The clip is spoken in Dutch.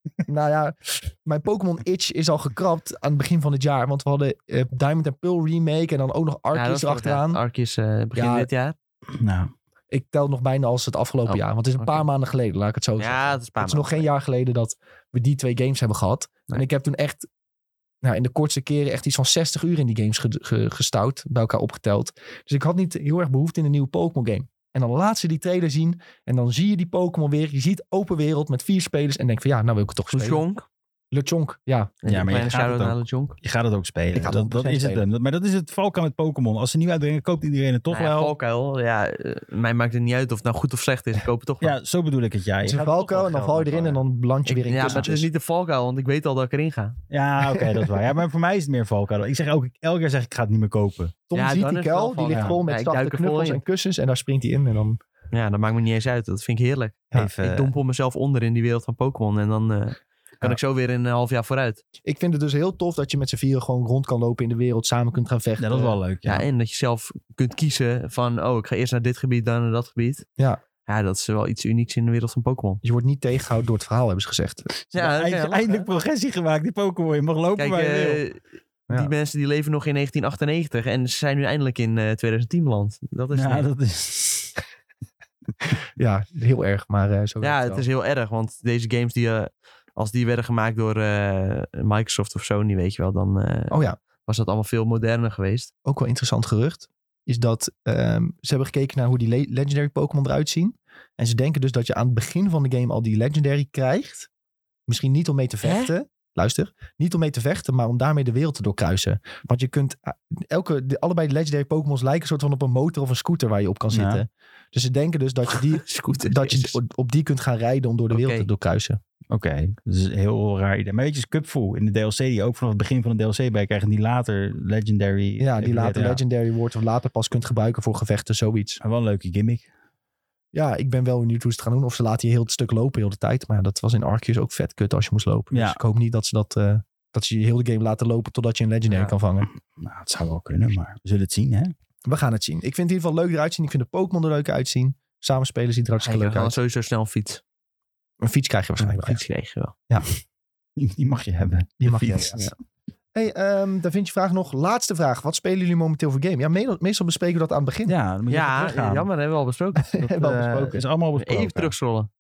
nou ja, mijn Pokémon Itch is al gekrapt aan het begin van het jaar. Want we hadden eh, Diamond and Pearl remake en dan ook nog ja, dat Arceus is vorig erachteraan. jaar. Arceus eh, begin Ja, dit jaar. Nou, Ik tel het nog bijna als het afgelopen Oh, jaar. Want het is een oké. paar maanden geleden, laat ik het zo zeggen. Ja, dat is een paar Het is nog geen jaar geleden dat we die twee games hebben gehad. Nee. En ik heb toen echt nou, in de kortste keren echt iets van 60 uur in die games ge- ge- gestouwd. Bij elkaar opgeteld. Dus ik had niet heel erg behoefte in een nieuwe Pokémon game. En dan laat ze die trailer zien. En dan zie je die Pokémon weer. Je ziet open wereld met vier spelers. En denk van ja, nou wil ik het toch spelen. Jonk. LeChonk, ja. maar je gaat shout-out het ook. naar Jonk. je gaat het ook spelen. Ik ga het dat, dat 100% is het spelen. hem. Dat- Maar dat is het valkuil met Pokémon. Als ze nieuw uitbrengen, koopt iedereen het toch Nou ja, wel. Valkuil, ja, eh, mij maakt het niet uit of het nou goed of slecht is. Ik koop het toch wel. Ja, zo bedoel ik het. Ja, Je Het is een gaat toch valkuil wel en dan geld val je erin en betalen. dan land je Ik- weer in ja, maar het is kussentjes. niet de valkuil, want ik weet al dat ik erin ga. Ja, oké, dat is waar. Ja, maar voor mij is het meer valkuil. Ik zeg elke, elke keer zeg ik, ik ga het niet meer kopen. Tom Ja, ziet dan die is het wel kuil, die van, ligt ja. vol met Ja, ik zachte duik er vol knuffels in. en kussens. En daar springt hij in en dan... Ja, dat maakt me niet eens uit. Dat vind ik heerlijk. eh, Ja, Even, ik dompel mezelf onder in die wereld van Pokémon. En dan eh, kan Ja. ik zo weer een half jaar vooruit. Ik vind het dus heel tof dat je met z'n vieren gewoon rond kan lopen in de wereld. Samen kunt gaan vechten. ja, dat is wel leuk. Ja. Ja. en dat je zelf kunt kiezen van... Oh, ik ga eerst naar dit gebied, dan naar dat gebied. Ja. Ja, dat is wel iets unieks in de wereld van Pokémon. Je wordt niet tegengehouden door het verhaal, hebben ze gezegd. Ja, dat Eind- kan je lachen. eindelijk progressie gemaakt. Die Pokémon, je mag lopen Kijk, waar je wil. eh, die Ja. mensen die leven nog in 1998 en ze zijn nu eindelijk in eh 2010 land. Dat is ja, het. dat is... Ja, heel erg, maar eh, zo werkt Ja, het wel. is heel erg, want deze games die... eh, als die werden gemaakt door eh, Microsoft of Sony, weet je wel, dan eh, Oh ja, was dat allemaal veel moderner geweest. ook wel interessant gerucht. Is dat ehm, ze hebben gekeken naar hoe die le- legendary Pokémon eruit zien. En ze denken dus dat je aan het begin van de game al die legendary krijgt. Misschien niet om mee te Hè? vechten. luister, niet om mee te vechten, maar om daarmee de wereld te doorkruisen. Want je kunt, eh, elke, de, allebei de legendary Pokémon's lijken soort van op een motor of een scooter waar je op kan Ja. zitten. Dus ze denken dus dat je, die, Scooter. dat je Jezus. op- op die kunt gaan rijden om door de wereld Oké. te doorkruisen. Oké, dat is een heel raar idee. Maar weet je, Scupful in de DLC, die je ook vanaf het begin van de DLC bij krijgt, en die later Legendary... Ja, die later ja. legendary wordt of later pas kunt gebruiken voor gevechten, zoiets. Maar wel een leuke gimmick. Ja, ik ben wel benieuwd hoe ze het gaan doen. Of ze laten je heel het stuk lopen heel de tijd. Maar ja, dat was in Arceus ook vet kut als je moest lopen. Ja. Dus ik hoop niet dat ze dat... eh, dat ze je heel de game laten lopen totdat je een legendary Ja. kan vangen. Nou, het zou wel kunnen, maar we zullen het zien, hè? We gaan het zien. Ik vind het in ieder geval leuk eruit zien. Ik vind de Pokémon er leuk uitzien. Samenspelen ziet er Hij hartstikke leuk kan uit. sowieso snel een fiets. Een fiets krijg je Een waarschijnlijk. fiets kreeg je wel. Die, die mag je hebben. Die mag je Fiets. hebben, Hey, ehm, daar vind je vraag nog. Laatste vraag. Wat spelen jullie momenteel voor game? Ja, me- meestal bespreken we dat aan het begin. Ja, dan moet je even Ja, eh, teruggaan. jammer, hebben we al besproken. Dat, Hebben we al eh, besproken. is allemaal besproken. Even terugscrollen.